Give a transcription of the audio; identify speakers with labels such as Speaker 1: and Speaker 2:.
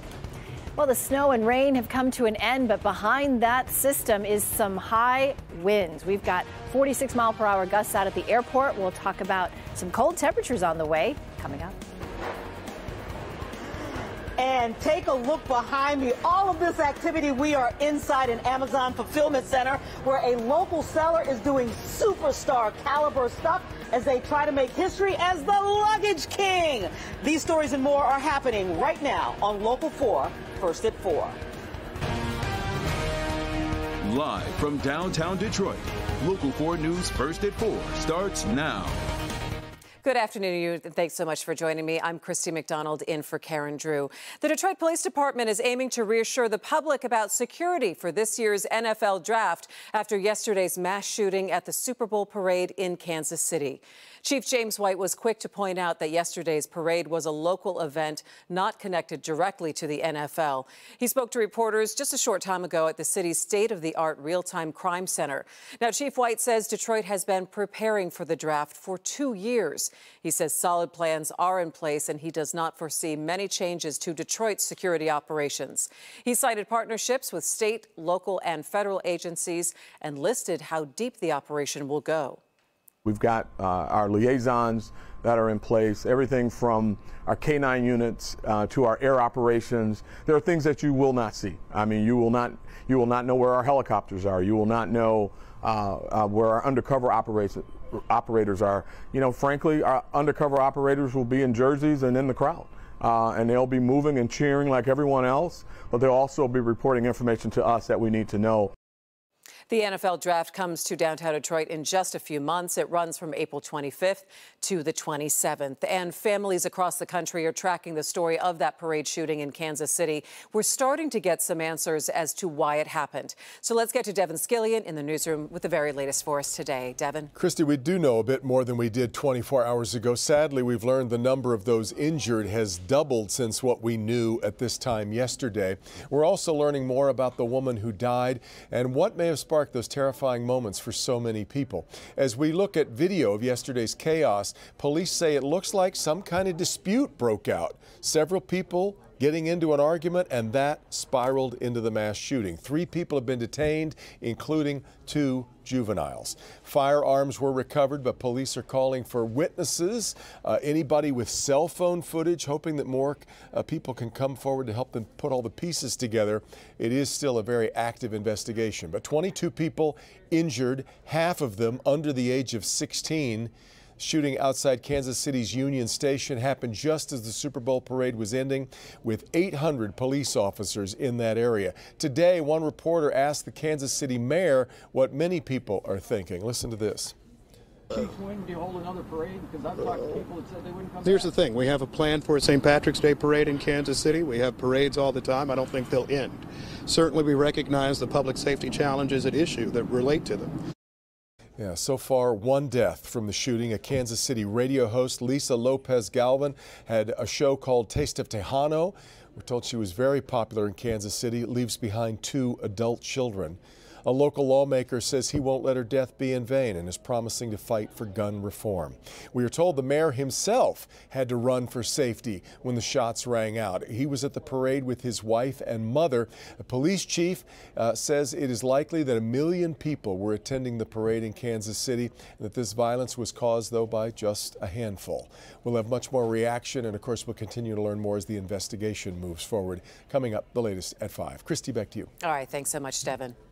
Speaker 1: Well, the snow and rain have come to an end, but behind that system is some high winds. We've got 46 mile per hour gusts out at the airport. We'll talk about some cold temperatures on the way coming up.
Speaker 2: And take a look behind me. All of this activity, we are inside an Amazon fulfillment center where a local seller is doing superstar caliber stuff as they try to make history as the luggage king. These stories and more are happening right now on Local 4, First at 4.
Speaker 3: Live from downtown Detroit, Local 4 News First at 4 starts now.
Speaker 4: Good afternoon you, and thanks so much for joining me. I'm Christy McDonald in for Karen Drew. The Detroit Police Department is aiming to reassure the public about security for this year's NFL draft after yesterday's mass shooting at the Super Bowl parade in Kansas City. Chief James White was quick to point out that yesterday's parade was a local event not connected directly to the NFL. He spoke to reporters just a short time ago at the city's state of the art real time crime center. Now, Chief White says Detroit has been preparing for the draft for two years. He says solid plans are in place and he does not foresee many changes to Detroit's security operations. He cited partnerships with state, local, and federal agencies and listed how deep the operation will go.
Speaker 5: We've got uh, our liaisons that are in place, everything from our K9 units uh, to our air operations. There are things that you will not see. I mean, you will not you will not know where our helicopters are. You will not know uh, uh where our undercover operators operators are. You know, frankly, our undercover operators will be in jerseys and in the crowd. Uh, and they'll be moving and cheering like everyone else, but they'll also be reporting information to us that we need to know.
Speaker 4: The NFL draft comes to downtown Detroit in just a few months. It runs from April 25th to the 27th. And families across the country are tracking the story of that parade shooting in Kansas City. We're starting to get some answers as to why it happened. So let's get to Devin Scillian in the newsroom with the very latest for us today. Devin.
Speaker 6: Christy, we do know a bit more than we did 24 hours ago. Sadly, we've learned the number of those injured has doubled since what we knew at this time yesterday. We're also learning more about the woman who died and what may have sparked those terrifying moments for so many people. As we look at video of yesterday's chaos, police say it looks like some kind of dispute broke out. Several people getting into an argument, and that spiraled into the mass shooting. Three people have been detained, including two juveniles. Firearms were recovered, but police are calling for witnesses, uh, anybody with cell phone footage, hoping that more uh, people can come forward to help them put all the pieces together. It is still a very active investigation, but 22 people injured, half of them under the age of 16 shooting outside Kansas City's Union Station happened just as the Super Bowl parade was ending, with 800 police officers in that area. Today, one reporter asked the Kansas City mayor what many people are thinking. Listen to this.
Speaker 7: Chief, when do you hold another parade? Because I've talked to people that said they wouldn't come
Speaker 8: Here's the thing. We have a plan for a St. Patrick's Day parade in Kansas City. We have parades all the time. I don't think they'll end. Certainly, we recognize the public safety challenges at issue that relate to them.
Speaker 6: Yeah, so far, one death from the shooting. A Kansas City radio host, Lisa Lopez Galvan, had a show called Taste of Tejano. We're told she was very popular in Kansas City, leaves behind two adult children. A local lawmaker says he won't let her death be in vain and is promising to fight for gun reform. We are told the mayor himself had to run for safety when the shots rang out. He was at the parade with his wife and mother. The police chief uh, says it is likely that a million people were attending the parade in Kansas City and that this violence was caused, though, by just a handful. We'll have much more reaction, and of course, we'll continue to learn more as the investigation moves forward. Coming up, the latest at 5. Christy, back to you.
Speaker 4: All right. Thanks so much, Devin.